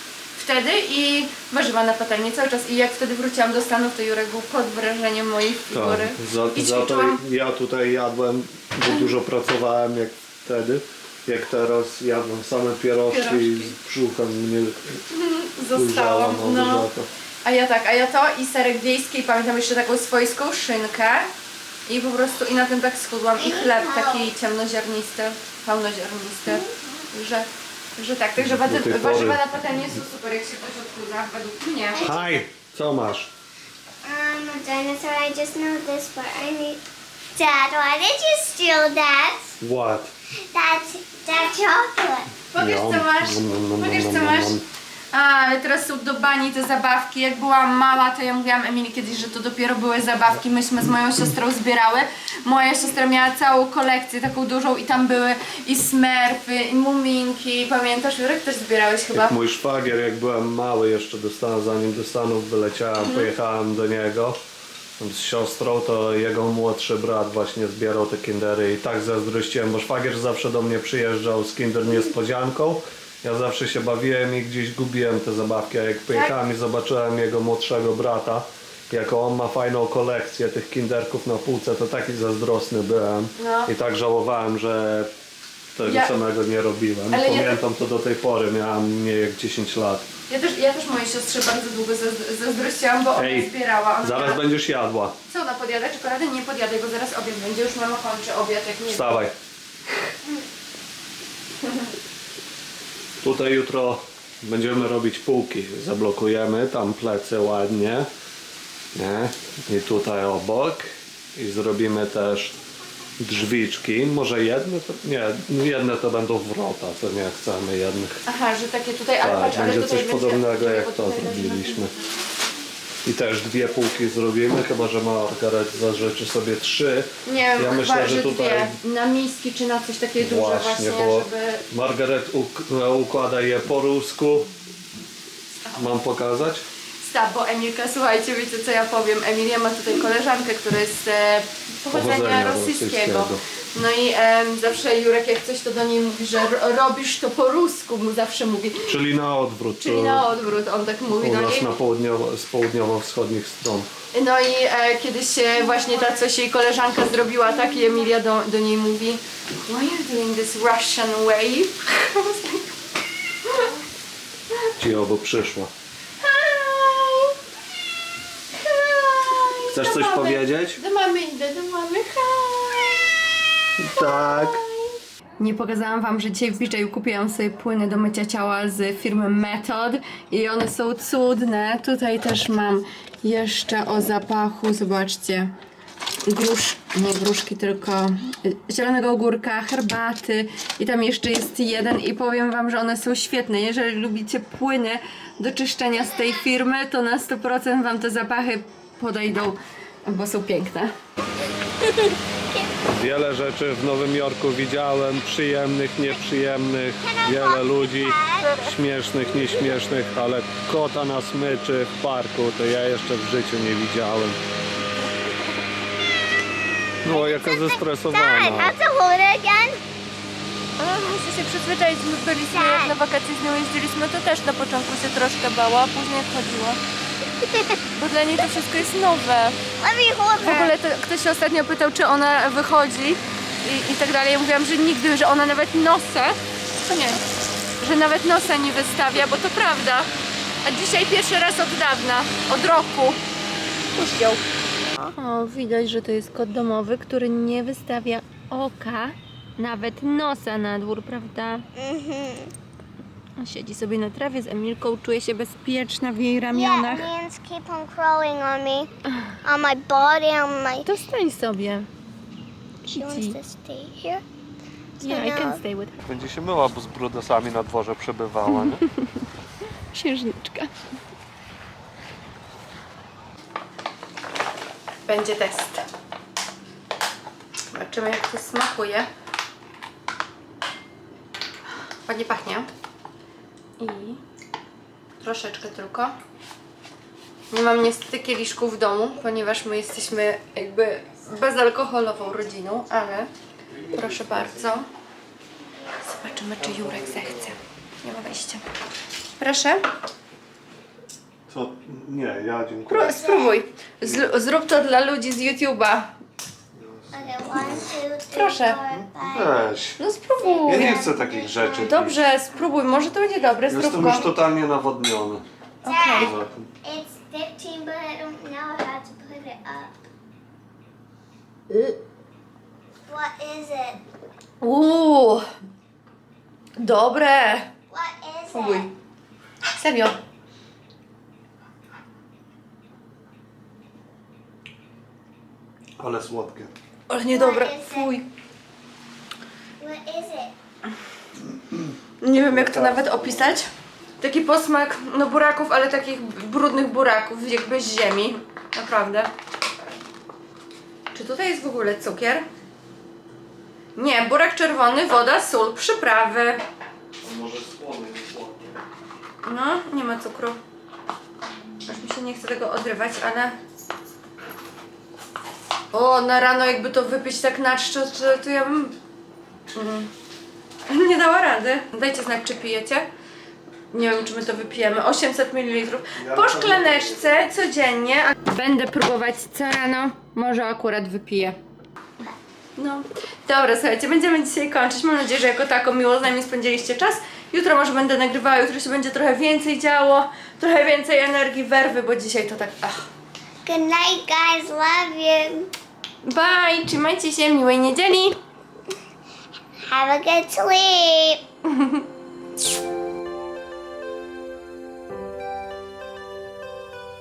wtedy i warzywa na patelnię cały czas. I jak wtedy wróciłam do Stanów, to Jurek był pod wrażeniem mojej figury. Tak, za, I za to ćwiczyłam ja tutaj jadłem, bo dużo pracowałem jak wtedy. Jak teraz jadłem same pierożki, Pierożki. i z brzucha mnie zostałam. ujrzałam No. no. A ja tak, a ja to i serek wiejski i pamiętam jeszcze taką swojską szynkę i po prostu i na tym tak schudłam i chleb taki ciemnoziarnisty, pełnoziarnisty, że, że tak, także Do tej wady, pory. warzywa na patelni są super jak się ktoś odchudza, według mnie. Haj, co masz? Um, a dinosaur, I just know this, but I need. Dad, why did you steal that? What? That chocolate. Powiesz co masz? Co masz? A, ale teraz są do bani te zabawki. Jak byłam mała, to ja mówiłam Emilii kiedyś, że to dopiero były zabawki. Myśmy z moją siostrą zbierały. Moja siostra miała całą kolekcję taką dużą i tam były i smerfy, i muminki. Pamiętasz, Jurek? Też zbierałeś chyba? Jak mój szwagier, jak byłem mały jeszcze do Stanów, zanim do Stanów wyleciałem, Mhm. pojechałem do niego z siostrą, to jego młodszy brat właśnie zbierał te kindery i tak zazdrościłem, bo szwagier zawsze do mnie przyjeżdżał z kinder niespodzianką. Ja zawsze się bawiłem i gdzieś gubiłem te zabawki, a jak pojechałem i zobaczyłem jego młodszego brata, jaką on ma fajną kolekcję tych kinderków na półce, to taki zazdrosny byłem No. i tak żałowałem, że tego Ja- samego nie robiłem. Ale ja- Pamiętam to do tej pory, miałam mniej jak 10 lat. Ja też, ja też mojej siostrze bardzo długo zazd- zazdrościłam, bo ona Ej, zbierała. Ona Zaraz miała- będziesz jadła. Co ona podjada? Czekoladę? Nie podjadę, bo zaraz obiad będzie. Już mama kończy obiad, jak nie Wstawaj. Tutaj jutro będziemy robić półki. Zablokujemy tam plecy ładnie. Nie? I tutaj obok. I zrobimy też drzwiczki. Może jedne? To, nie, jedne to będą wrota, to nie chcemy jednych. Aha, że takie tutaj, ale Tak, patrz, ale będzie tutaj coś będzie- podobnego jak to tutaj zrobiliśmy. I też dwie półki zrobimy, chyba że Margaret zażyczy sobie trzy. Nie wiem, ja chyba, myślę, że że tutaj dwie. Na miski czy na coś takie duże właśnie, właśnie, bo żeby... Margaret uk- układa je po rusku. Mam pokazać? Insta, bo Emilka, słuchajcie, wiecie co ja powiem, Emilia ma tutaj koleżankę, która jest e, pochodzenia Pochodzenia rosyjskiego. rosyjskiego. No i em, zawsze Jurek jak coś to do niej mówi, że ro- robisz to po rusku, mu zawsze mówi. Czyli na odwrót. Czyli na odwrót, on tak mówi U do nas niej. na południowo, z południowo-wschodnich stron. No i e, kiedyś e, właśnie ta coś jej koleżanka zrobiła tak i Emilia do, do niej mówi Why are you doing this Russian wave? I was like, Ci obu przyszła. Hi! Hi! Chcesz coś mamy. powiedzieć? Do mamy idę, do mamy. Hi! Tak. Nie pokazałam wam, że dzisiaj w BJ kupiłam sobie płyny do mycia ciała z firmy Method i one są cudne. Tutaj też mam jeszcze o zapachu, zobaczcie. Grusz, nie gruszki, tylko y, zielonego ogórka, herbaty i tam jeszcze jest jeden i powiem wam, że one są świetne. Jeżeli lubicie płyny do czyszczenia z tej firmy, to na 100% wam te zapachy podejdą, bo są piękne. Wiele rzeczy w Nowym Jorku widziałem, przyjemnych, nieprzyjemnych, wiele ludzi, śmiesznych, nieśmiesznych, ale kota na smyczy w parku to ja jeszcze w życiu nie widziałem. No, jaka zestresowana. to hold it again. Ale muszę się przyzwyczaić, my byliśmy jak na wakacje z nią jeździliśmy, to też na początku się troszkę bała, a później chodziła. Bo dla niej to wszystko jest nowe. W ogóle to, ktoś się ostatnio pytał, czy ona wychodzi i, i tak dalej. Ja mówiłam, że nigdy, że ona nawet nosa, to nie, że nawet nosa nie wystawia, bo to prawda. A dzisiaj pierwszy raz od dawna, od roku. Puść ją. O, widać, że to jest kot domowy, który nie wystawia oka, nawet nosa na dwór, prawda? On Siedzi sobie na trawie z Emilką, czuje się bezpieczna w jej Yeah, ramionach. hands keep on crawling on me, on my body, on my. To stań sobie. She wants to stay here. Yeah, I can stay with her. Będzie się myła, bo z brudasami na dworze przebywała, nie? Księżniczka. Będzie test. Zobaczymy jak to smakuje. Ładnie pachnie. I troszeczkę tylko. Nie mam niestety kieliszków w domu, ponieważ my jesteśmy jakby bezalkoholową rodziną, ale proszę bardzo. Zobaczymy, czy Jurek zechce. Nie ma wejścia. Proszę, Co? Nie, ja dziękuję. pró- spróbuj. Zl- zrób to dla ludzi z YouTube'a. Okay, one, two, three, Proszę. Weź. No spróbuj. Ja nie chcę takich rzeczy. Dobrze, spróbuj. Może to będzie dobre. Zrób Jestem już totalnie nawodniony. Okej. Tym. It's 15, but I don't know how to put it up. What is it? Uuu. Dobre. What is Spróbuj. it? Serio. Ale słodkie. Ale niedobre. Fuj. Nie wiem jak to nawet opisać. Taki posmak, no buraków, ale takich brudnych buraków, jakby z ziemi. Naprawdę. Czy tutaj jest w ogóle cukier? Nie, burak czerwony, woda, sól, przyprawy. Może słony, nie słodkie. No, nie ma cukru. Aż mi się nie chce tego odrywać, ale... O, na rano jakby to wypić tak na czczo, to, to ja bym... Mm. Nie dała rady. Dajcie znak, czy pijecie. Nie wiem, czy my to wypijemy. 800 ml. Po szklaneczce codziennie. Będę próbować co rano. Może akurat wypiję. No, dobra, słuchajcie, będziemy dzisiaj kończyć. Mam nadzieję, że jako tako miło z nami spędziliście czas. Jutro może będę nagrywała, jutro się będzie trochę więcej działo, trochę więcej energii, werwy, bo dzisiaj to tak. Ach. Good night, guys. Love you. Bye, trzymajcie się, miłej niedzieli. Have a good sleep.